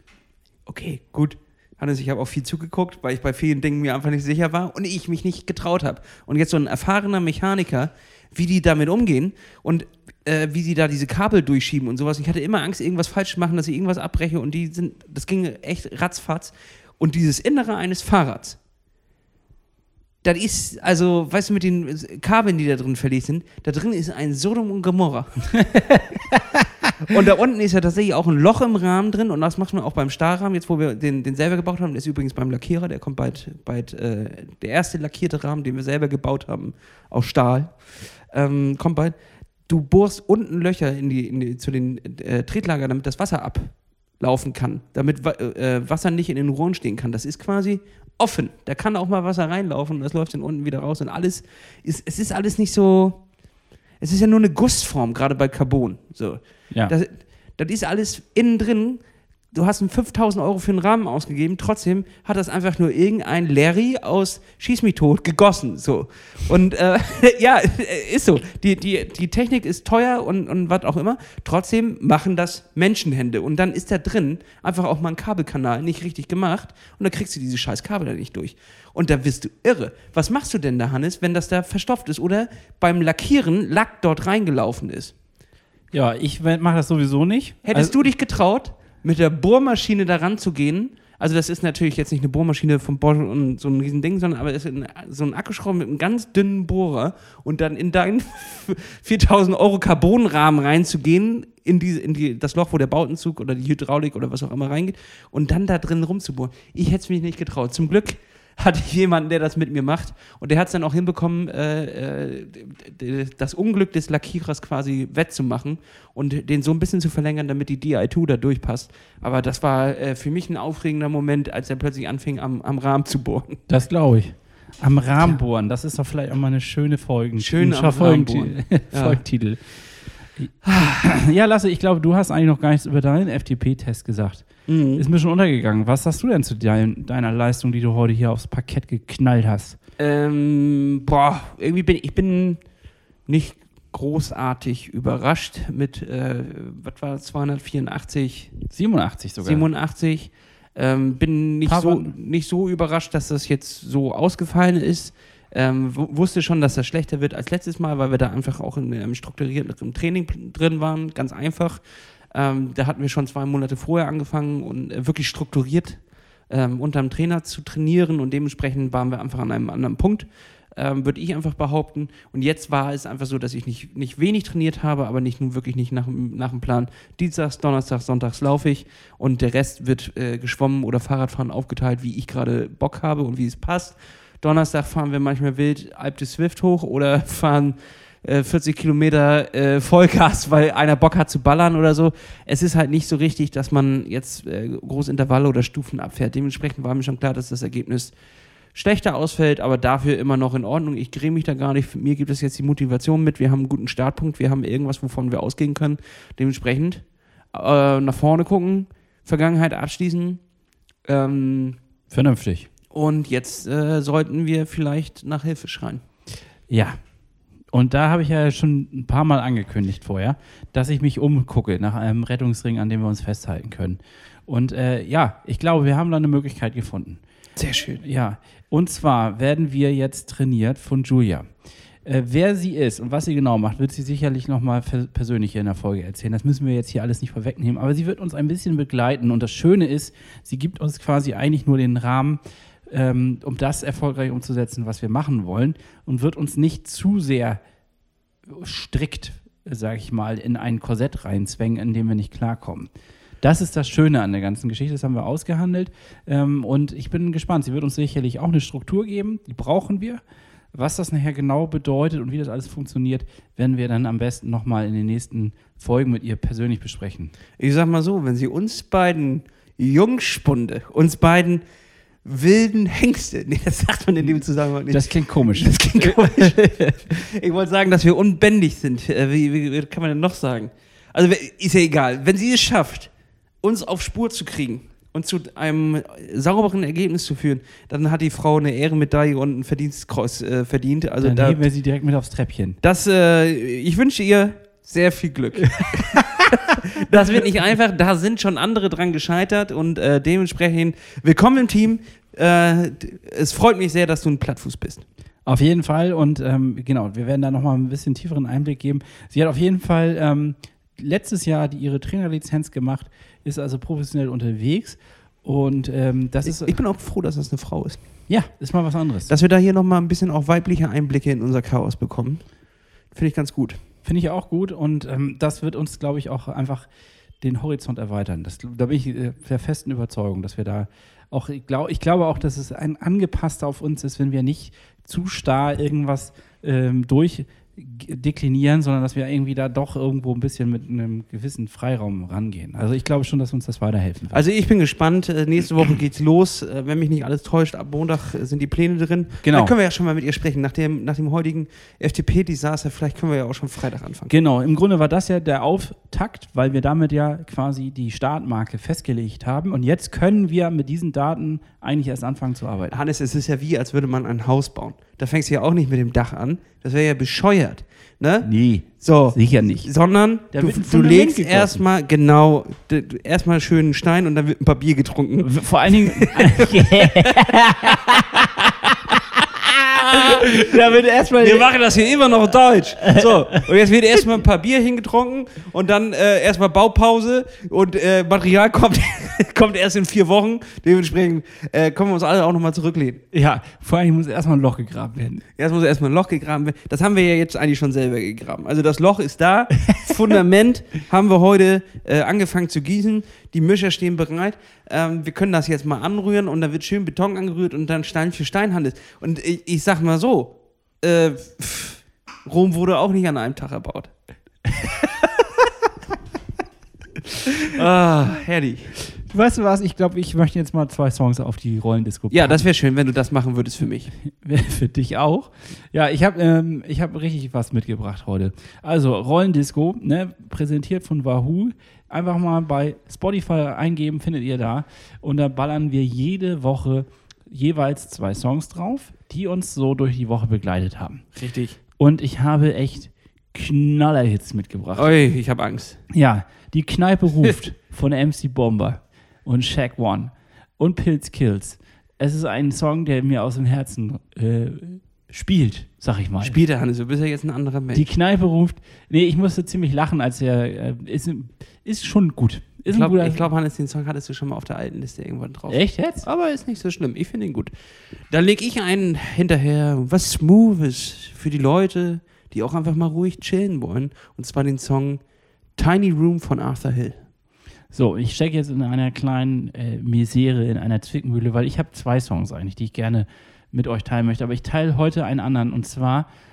Okay, gut. Hannes, ich habe auch viel zugeguckt, weil ich bei vielen Dingen mir einfach nicht sicher war und ich mich nicht getraut habe. Und jetzt so ein erfahrener Mechaniker, wie die damit umgehen und äh, wie sie da diese Kabel durchschieben und sowas. Ich hatte immer Angst, irgendwas falsch zu machen, dass ich irgendwas abbreche und die sind, das ging echt ratzfatz. Und dieses Innere eines Fahrrads, das ist, also, weißt du, mit den Kabeln, die da drin verlegt sind, da drin ist ein Sodom und Gomorra. und da unten ist ja tatsächlich auch ein Loch im Rahmen drin und das macht man auch beim Stahlrahmen, jetzt wo wir den, den selber gebaut haben, ist übrigens beim Lackierer, der kommt bald, bald äh, der erste lackierte Rahmen, den wir selber gebaut haben, aus Stahl, ähm, kommt bald. Du bohrst unten Löcher in die, in die, zu den äh, Tretlagern, damit das Wasser ablaufen kann, damit Wa- äh, Wasser nicht in den Rohren stehen kann. Das ist quasi offen. Da kann auch mal Wasser reinlaufen und das läuft dann unten wieder raus und alles ist, es ist alles nicht so, es ist ja nur eine Gussform, gerade bei Carbon. So. Ja. Das, das ist alles innen drin, du hast ihm 5000 Euro für einen Rahmen ausgegeben, trotzdem hat das einfach nur irgendein Larry aus Schieß mich tot gegossen. So. Und äh, ja, ist so. Die, die, die Technik ist teuer und, und was auch immer. Trotzdem machen das Menschenhände. Und dann ist da drin einfach auch mal ein Kabelkanal nicht richtig gemacht und dann kriegst du diese scheiß Kabel da nicht durch. Und da wirst du irre. Was machst du denn da, Hannes, wenn das da verstopft ist oder beim Lackieren Lack dort reingelaufen ist? Ja, ich mache das sowieso nicht. Hättest Also- du dich getraut, mit der Bohrmaschine daran zu gehen? Also das ist natürlich jetzt nicht eine Bohrmaschine von Bosch und so ein riesen Ding, sondern aber es ist so ein Akkuschrauber mit einem ganz dünnen Bohrer und dann in deinen 4000 Euro Carbonrahmen reinzugehen, in, die, in die, das Loch, wo der Bautenzug oder die Hydraulik oder was auch immer reingeht und dann da drin rumzubohren. Ich hätte es mich nicht getraut. Zum Glück hatte ich jemanden, der das mit mir macht und der hat es dann auch hinbekommen, äh, äh, das Unglück des Lackierers quasi wettzumachen und den so ein bisschen zu verlängern, damit die DI2 da durchpasst. Aber das war äh, für mich ein aufregender Moment, als er plötzlich anfing, am, am Rahmen zu bohren. Das glaube ich. Am Rahmen bohren, das ist doch vielleicht auch mal eine schöne Folge. Schön am Folgenti- Rahmen bohren. Ja. Ja, Lasse, ich glaube, du hast eigentlich noch gar nichts über deinen FDP-Test gesagt. Ist mir schon untergegangen. Was sagst du denn zu dein, deiner Leistung, die du heute hier aufs Parkett geknallt hast? Ähm, boah, irgendwie bin ich bin nicht großartig überrascht mit, äh, was war das, 284 87 sogar. 87. Ähm, bin nicht Paar so, nicht so überrascht, dass das jetzt so ausgefallen ist. Ähm, wu- wusste schon, dass das schlechter wird als letztes Mal, weil wir da einfach auch in einem strukturierten Training drin waren. Ganz einfach. Ähm, da hatten wir schon zwei Monate vorher angefangen und äh, wirklich strukturiert ähm, unterm Trainer zu trainieren und dementsprechend waren wir einfach an einem anderen Punkt, ähm, würde ich einfach behaupten. Und jetzt war es einfach so, dass ich nicht, nicht wenig trainiert habe, aber nicht nun wirklich nicht nach, dem- nach dem Plan. Dienstags, Donnerstags, Sonntags laufe ich und der Rest wird äh, geschwommen oder Fahrradfahren aufgeteilt, wie ich gerade Bock habe und wie es passt. Donnerstag fahren wir manchmal wild Alp de Swift hoch oder fahren äh, 40 Kilometer äh, Vollgas, weil einer Bock hat zu ballern oder so. Es ist halt nicht so richtig, dass man jetzt äh, große Intervalle oder Stufen abfährt. Dementsprechend war mir schon klar, dass das Ergebnis schlechter ausfällt, aber dafür immer noch in Ordnung. Ich gräme mich da gar nicht. Mir gibt es jetzt die Motivation mit. Wir haben einen guten Startpunkt. Wir haben irgendwas, wovon wir ausgehen können. Dementsprechend äh, nach vorne gucken, Vergangenheit abschließen. Ähm, Vernünftig. Und jetzt äh, sollten wir vielleicht nach Hilfe schreien. Ja. Und da habe ich ja schon ein paar Mal angekündigt vorher, dass ich mich umgucke nach einem Rettungsring, an dem wir uns festhalten können. Und äh, ja, ich glaube, wir haben da eine Möglichkeit gefunden. Sehr schön. Ja, und zwar werden wir jetzt trainiert von Julia. Äh, wer sie ist und was sie genau macht, wird sie sicherlich nochmal persönlich hier in der Folge erzählen. Das müssen wir jetzt hier alles nicht vorwegnehmen, aber sie wird uns ein bisschen begleiten. Und das Schöne ist, sie gibt uns quasi eigentlich nur den Rahmen, ähm, um das erfolgreich umzusetzen, was wir machen wollen und wird uns nicht zu sehr strikt, sage ich mal, in ein Korsett reinzwängen, in dem wir nicht klarkommen. Das ist das Schöne an der ganzen Geschichte, das haben wir ausgehandelt. Ähm, und ich bin gespannt. Sie wird uns sicherlich auch eine Struktur geben, die brauchen wir. Was das nachher genau bedeutet und wie das alles funktioniert, werden wir dann am besten nochmal in den nächsten Folgen mit ihr persönlich besprechen. Ich sag mal so, wenn sie uns beiden Jungspunde, uns beiden wilden Hengste, nee, das sagt man in dem Zusammenhang nicht. Das klingt komisch. Das klingt komisch. ich wollte sagen, dass wir unbändig sind. Äh, Wie, wie, wie kann man denn noch sagen? Also ist ja egal. Wenn sie es schafft, uns auf Spur zu kriegen und zu einem sauberen Ergebnis zu führen, dann hat die Frau eine Ehrenmedaille und ein Verdienstkreuz äh, verdient. Also dann da, heben wir sie direkt mit aufs Treppchen. das, äh, ich wünsche ihr sehr viel Glück. das wird nicht einfach. Da sind schon andere dran gescheitert und äh, dementsprechend willkommen im Team. Äh, es freut mich sehr, dass du ein Plattfuß bist. Auf jeden Fall und ähm, genau, wir werden da nochmal ein bisschen tieferen Einblick geben. Sie hat auf jeden Fall ähm, letztes Jahr die, ihre Trainerlizenz gemacht, ist also professionell unterwegs und ähm, das ist, Ich bin auch froh, dass das eine Frau ist. ja, ist mal was anderes. Dass wir da hier nochmal ein bisschen auch weibliche Einblicke in unser Chaos bekommen. Finde ich ganz gut. Finde ich auch gut und ähm, das wird uns, glaube ich, auch einfach den Horizont erweitern. Das, da bin ich äh, der festen Überzeugung, dass wir da auch, ich, glaub, ich glaube auch, dass es ein angepasster auf uns ist, wenn wir nicht zu starr irgendwas ähm, g- deklinieren, sondern dass wir irgendwie da doch irgendwo ein bisschen mit einem gewissen Freiraum rangehen. Also ich glaube schon, dass uns das weiterhelfen wird. Also ich bin gespannt. Äh, Nächste Woche geht's los. Äh, Wenn mich nicht alles täuscht, ab Montag äh, sind die Pläne drin. Genau. Dann können wir ja schon mal mit ihr sprechen. Nach dem, nach dem heutigen FDP-Desaster, vielleicht können wir ja auch schon Freitag anfangen. Genau, im Grunde war das ja der Auftakt, weil wir damit ja quasi die Startmarke festgelegt haben. Und jetzt können wir mit diesen Daten eigentlich erst anfangen zu arbeiten. Hannes, es ist ja wie, als würde man ein Haus bauen. Da fängst du ja auch nicht mit dem Dach an. Das wäre ja bescheuert. Ne? Nee, So. sicher nicht. Sondern Da du, du legst erstmal, genau, erstmal schön einen Stein und dann wird ein Papier getrunken. Vor allen Dingen. da wird erstmal. Wir machen das hier immer noch deutsch. So, und jetzt wird erstmal ein paar Bier hingetrunken und dann äh, erstmal Baupause und äh, Material kommt, kommt erst in vier Wochen. Dementsprechend äh, können wir uns alle auch nochmal zurücklehnen. Ja, vor Dingen muss erstmal ein Loch gegraben werden. Erst muss erstmal ein Loch gegraben werden. Das haben wir ja jetzt eigentlich schon selber gegraben. Also das Loch ist da. Fundament haben wir heute äh, angefangen zu gießen. Die Mischer stehen bereit. Ähm, wir können das jetzt mal anrühren und dann wird schön Beton angerührt und dann Stein für Stein handelt. Und ich, ich sag mal so, äh, pff, Rom wurde auch nicht an einem Tag erbaut. ah, herrlich. Weißt du was? Ich glaube, ich möchte jetzt mal zwei Songs auf die Rollendisco Ja, das wäre schön, wenn du das machen würdest für mich. Für dich auch. Ja, ich habe ähm, ich hab richtig was mitgebracht heute. Also, Rollendisco, ne, präsentiert von Wahoo. Einfach mal bei Spotify eingeben, findet ihr da. Und da ballern wir jede Woche jeweils zwei Songs drauf, die uns so durch die Woche begleitet haben. Richtig. Und ich habe echt Knallerhits mitgebracht. Oi, ich habe Angst. Ja, die Kneipe ruft von MC Bomber und Shaq One und Pilz Kills. Es ist ein Song, der mir aus dem Herzen äh, spielt, sag ich mal. Spielt der Hannes, du bist ja jetzt ein anderer Mensch. Die Kneipe ruft. Nee, ich musste ziemlich lachen, als er. Äh, ist, ist schon gut. Ist Ich glaube, glaub, Hannes, den Song hattest du schon mal auf der alten Liste irgendwann drauf. Echt jetzt? Aber ist nicht so schlimm. Ich finde ihn gut. Dann lege ich einen hinterher, was Smoothes für die Leute, die auch einfach mal ruhig chillen wollen. Und zwar den Song Tiny Room von Arthur Hill. So, ich stecke jetzt in einer kleinen äh, Misere, in einer Zwickmühle, weil ich habe zwei Songs eigentlich, die ich gerne mit euch teilen möchte. Aber ich teile heute einen anderen und zwar